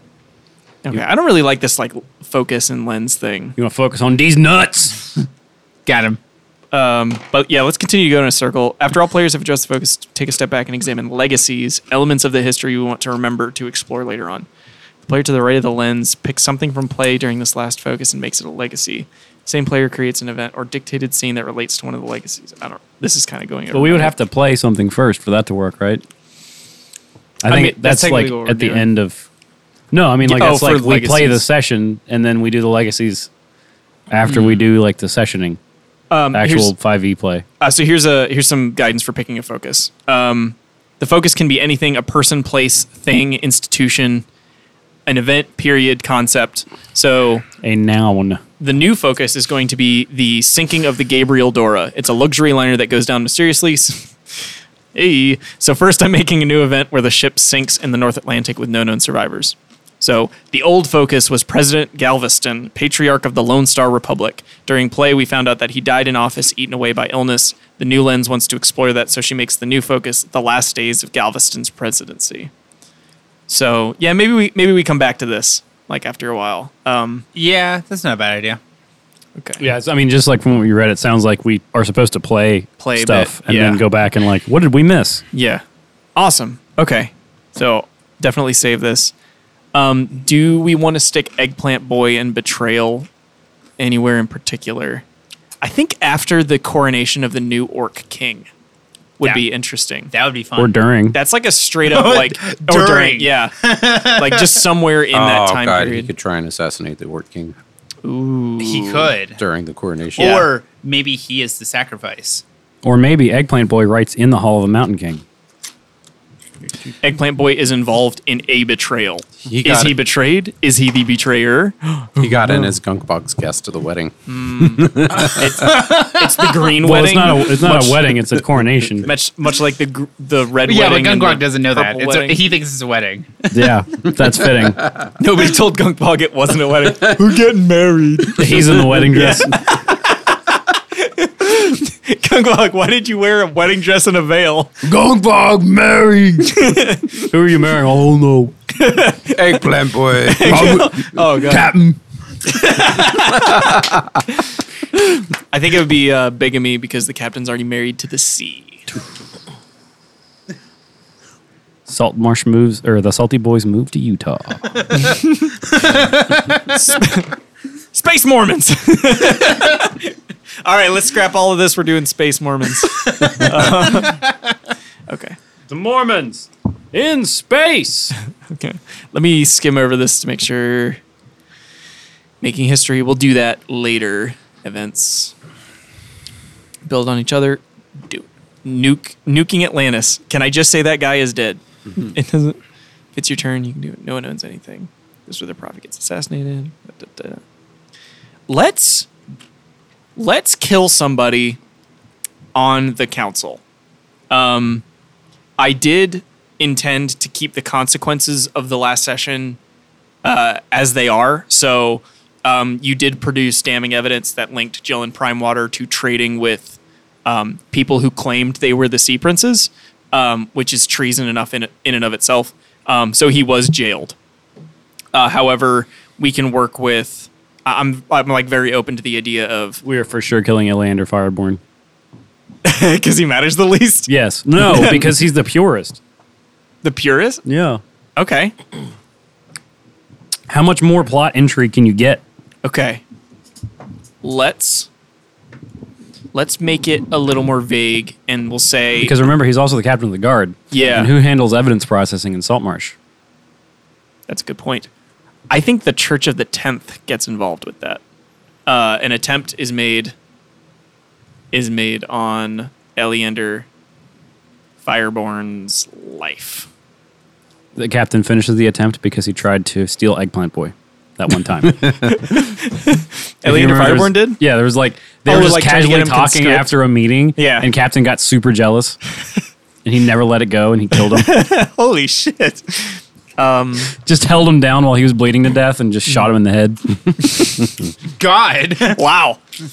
Okay, I don't really like this like focus and lens thing. You want to focus on these nuts? got him But yeah, let's continue to go in a circle. After all players have adjusted focus, take a step back and examine legacies, elements of the history you want to remember to explore later on. The player to the right of the lens picks something from play during this last focus and makes it a legacy. Same player creates an event or dictated scene that relates to one of the legacies. I don't. This is kind of going. But we would have to play something first for that to work, right? I I think mean, that's that's, like technically what we're at the doing. end of. No, I mean like Yeah, oh, it's for like we play the legacies. session and then we do the legacies after we do like the sessioning, um, actual here's- five e play. Uh, so here's a here's some guidance for picking a focus. Um, the focus can be anything: a person, place, thing, institution, an event period concept. So A noun. the new focus is going to be the sinking of the Gabriel Dora. It's a luxury liner that goes down mysteriously. hey. So first I'm making a new event where the ship sinks in the North Atlantic with no known survivors. So the old focus was President Galveston, patriarch of the Lone Star Republic. During play, we found out that he died in office eaten away by illness. The new lens wants to explore that, so she makes the new focus the last days of Galveston's presidency. So yeah, maybe we maybe we come back to this like after a while. Um, Yeah, that's not a bad idea. okay. Yeah, it's, I mean, just like from what we read, it sounds like we are supposed to play, Play a stuff bit, and yeah. then go back and like, what did we miss? Yeah. Awesome. Okay. So definitely save this. Um, do we want to stick Eggplant Boy and Betrayal anywhere in particular? I think after the coronation of the new Orc King would Yeah. be interesting. That would be fun. Or during? That's like a straight up like or During. yeah, like just somewhere in that time Oh, He could period. try and assassinate the Wart King he could. during the coronation. Yeah. Or maybe he is the sacrifice. Or maybe Eggplant Boy writes in the Hall of the Mountain King. Eggplant Boy is involved in a betrayal. He is got he it. betrayed? Is he the betrayer? He got in his gunk box guest to the wedding. It's the green Well, wedding. it's not a it's not a wedding; it's a coronation. much much like the gr- the red Yeah, but wedding. and Gungwang the doesn't know that. purple It's a, wedding. he thinks it's a wedding. yeah, that's fitting. Nobody told Gunkbog it wasn't a wedding. We're getting married. He's in the wedding dress. Gunkbog, why did you wear a wedding dress and a veil? Gongbog married. Who are you marrying? Oh no, Eggplant boy. Oh god. Captain. I think it would be uh, bigamy because the captain's already married to the sea. Salt Marsh moves, or the Salty Boys move to Utah. Space Mormons. all right, let's scrap all of this. We're doing Space Mormons. Uh, okay. the Mormons in space. Okay. Let me skim over this to make sure. Making history. We'll do that later. Events. Build on each other. Do nuke nuking Atlantis. Can I just say that guy is dead? It doesn't. If it's your turn, you can do it. No one owns anything. This is where the prophet gets assassinated. Da, da, da. Let's let's kill somebody on the council. Um, I did intend to keep the consequences of the last session uh, as they are. So um, you did produce damning evidence that linked Jill and Primewater to trading with um, people who claimed they were the Sea Princes, um, which is treason enough in, in and of itself. Um, so he was jailed. Uh, however, we can work with. I- I'm I'm like very open to the idea of We are for sure killing Elander Fireborn. because he matters the least, Yes, no, because he's the purest. the purist. Yeah. Okay, How much more plot intrigue can you get? Okay. Let's let's make it a little more vague and we'll say Because remember, he's also the captain of the guard. Yeah. And who handles evidence processing in Saltmarsh? that's a good point. I think the Church of the Tenth gets involved with that. Uh, an attempt is made is made on Eleander Fireborn's life. The captain finishes the attempt because he tried to steal Eggplant Boy that one time. If you Eleander remember, there Fireborn was- did? Yeah, there was like they Oh, were we're, just like, trying to get casually him talking conscript- after a meeting. Yeah. And Captain got super jealous. and he never let it go and he killed him. Holy shit. just held him down while he was bleeding to death and just shot him in the head. God. Wow.